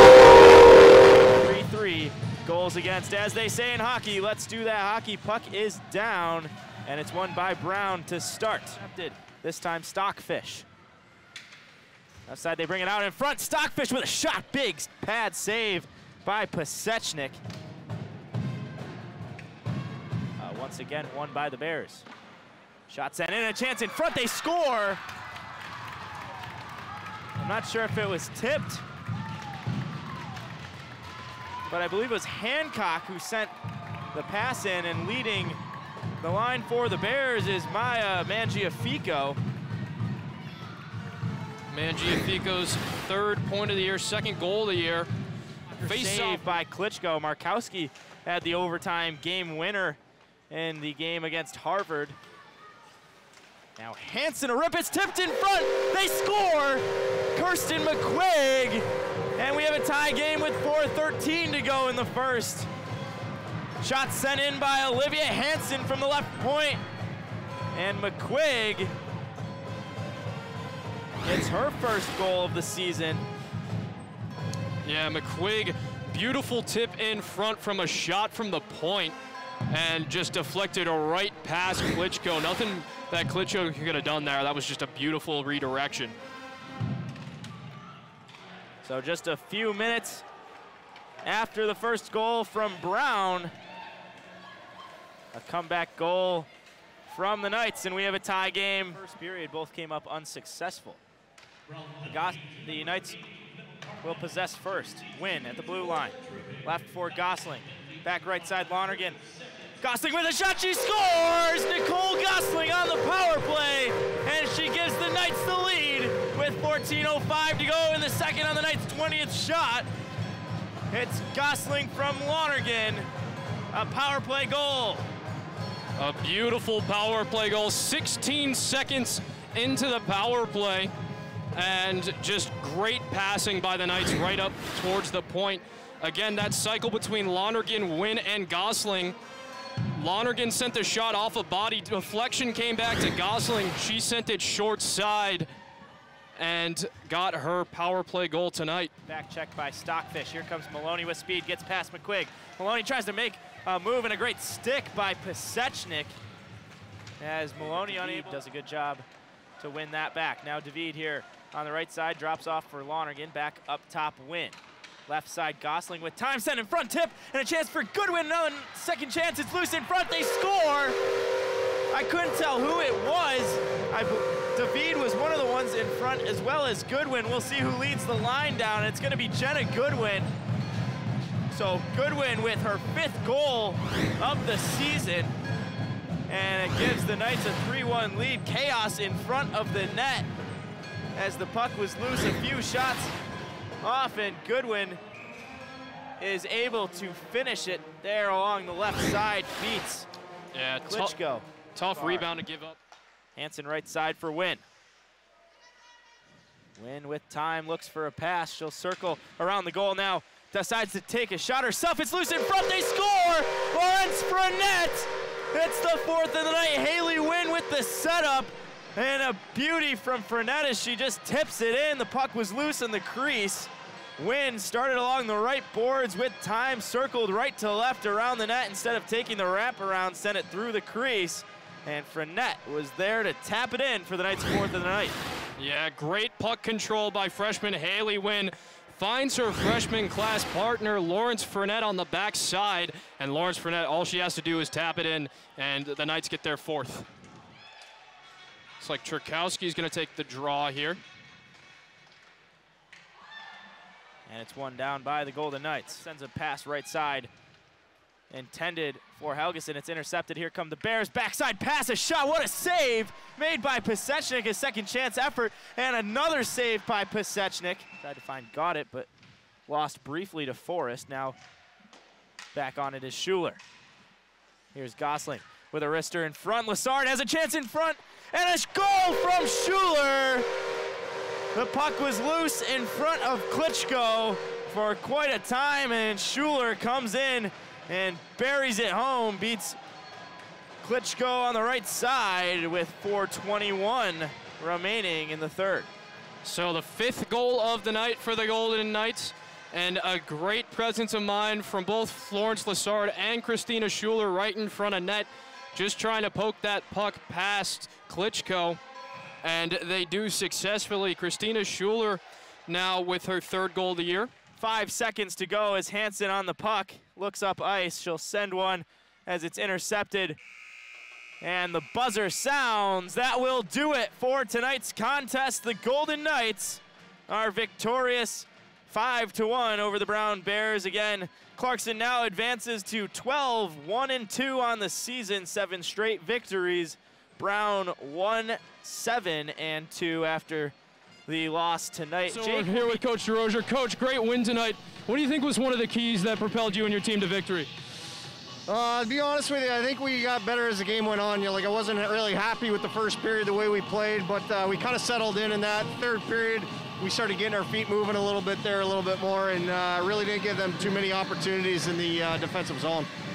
against. As they say in hockey, let's do that hockey. Puck is down, and it's won by Brown to start. This time, Stockfish. Outside, they bring it out in front. Stockfish with a shot. Big pad save by Pasiechnyk. Uh, once again, won by the Bears. Shot sent in, a chance in front. They score. I'm not sure if it was tipped, but I believe it was Hancock who sent the pass in and leading the line for the Bears is Maya Mangiafico. Mangiafico's third point of the year, second goal of the year. Face save by Klitschko. Markowski had the overtime game winner in the game against Harvard. Now Hanson, a rip, it's tipped in front. They score. Kirsten McQuigg. And we have a tie game with 4.13 to go in the first. Shot sent in by Olivia Hanson from the left point. And McQuigg gets her first goal of the season. Yeah, McQuigg, beautiful tip in front from a shot from the point and just deflected a right past Klitschko. Nothing that Klitschko could have done there. That was just a beautiful redirection. So just a few minutes after the first goal from Brown, a comeback goal from the Knights, and we have a tie game. First period, both came up unsuccessful. The, the Knights will possess first. Win at the blue line. Left for Gosling. Back right side, Lonergan. Gosling with a shot, she scores! Nicole Gosling on the power play, and she gives the Knights the lead 14.05 to go in the second on the Knights' 20th shot. It's Gosling from Lonergan, a power play goal. A beautiful power play goal, 16 seconds into the power play, and just great passing by the Knights right up towards the point. Again, that cycle between Lonergan, Winn, and Gosling Lonergan sent the shot off a body. Deflection came back to Gosling. She sent it short side and got her power play goal tonight. Back check by Stockfish. Here comes Maloney with speed, gets past McQuigg. Maloney tries to make a move and a great stick by Pasiechnyk. As Maloney unable does a good job to win that back. Now David here on the right side drops off for Lonergan. Back up top, win. Left side, Gosling with time sent in front tip and a chance for Goodwin. Another second chance, it's loose in front, they score. I couldn't tell who it was. I, David was one of the ones in front as well as Goodwin. We'll see who leads the line down. It's gonna be Jenna Goodwin. So Goodwin with her fifth goal of the season. And it gives the Knights a 3-1 lead. Chaos in front of the net as the puck was loose. A few shots off and Goodwin is able to finish it there along the left side, beats yeah, Klitschko. Tough rebound to give up. Hanson right side for Winn. Winn with time, looks for a pass. She'll circle around the goal now. Decides to take a shot herself. It's loose in front, they score! Laurence Frenette! It's the fourth of the night. Haley Winn with the setup. And a beauty from Frenette as she just tips it in. The puck was loose in the crease. Winn started along the right boards with time, circled right to left around the net instead of taking the wraparound, sent it through the crease. And Frenette was there to tap it in for the Knights' fourth of the night. Yeah, great puck control by freshman Haley Winn. Finds her freshman class partner, Laurence Frenette, on the back side. And Laurence Frenette, all she has to do is tap it in, and the Knights get their fourth. Looks like Cherkowski's going to take the draw here. And it's one down by the Golden Knights. Sends a pass right side. Intended for Helgeson. It's intercepted. Here come the Bears. Backside pass, a shot. What a save made by Pasiechnyk. A second chance effort. And another save by Pasiechnyk. Tried to find got it, but lost briefly to Forrest. Now back on it is Schuler. Here's Gosling with a wrister in front. Lessard has a chance in front. And a goal from Schuler. The puck was loose in front of Klitschko for quite a time, and Schuler comes in and buries it home, beats Klitschko on the right side with 4.21 remaining in the third. So the fifth goal of the night for the Golden Knights. And a great presence of mind from both Florence Lessard and Christina Schuler right in front of net, just trying to poke that puck past Klitschko. And they do successfully. Christina Schuler now with her third goal of the year. Five seconds to go as Hanson on the puck looks up ice. She'll send one as it's intercepted. And the buzzer sounds. That will do it for tonight's contest. The Golden Knights are victorious 5 to 1 over the Brown Bears. Again, Clarkson now advances to 12 1 and 2 on the season, seven straight victories. Brown 1 7 and 2 after the loss tonight. So Jake we're here with Coach Desrosiers. Coach, great win tonight. What do you think was one of the keys that propelled you and your team to victory? Uh, to be honest with you, I think we got better as the game went on. You know, like I wasn't really happy with the first period the way we played, but uh, we kind of settled in in that third period. We started getting our feet moving a little bit there, a little bit more, and uh, really didn't give them too many opportunities in the uh, defensive zone.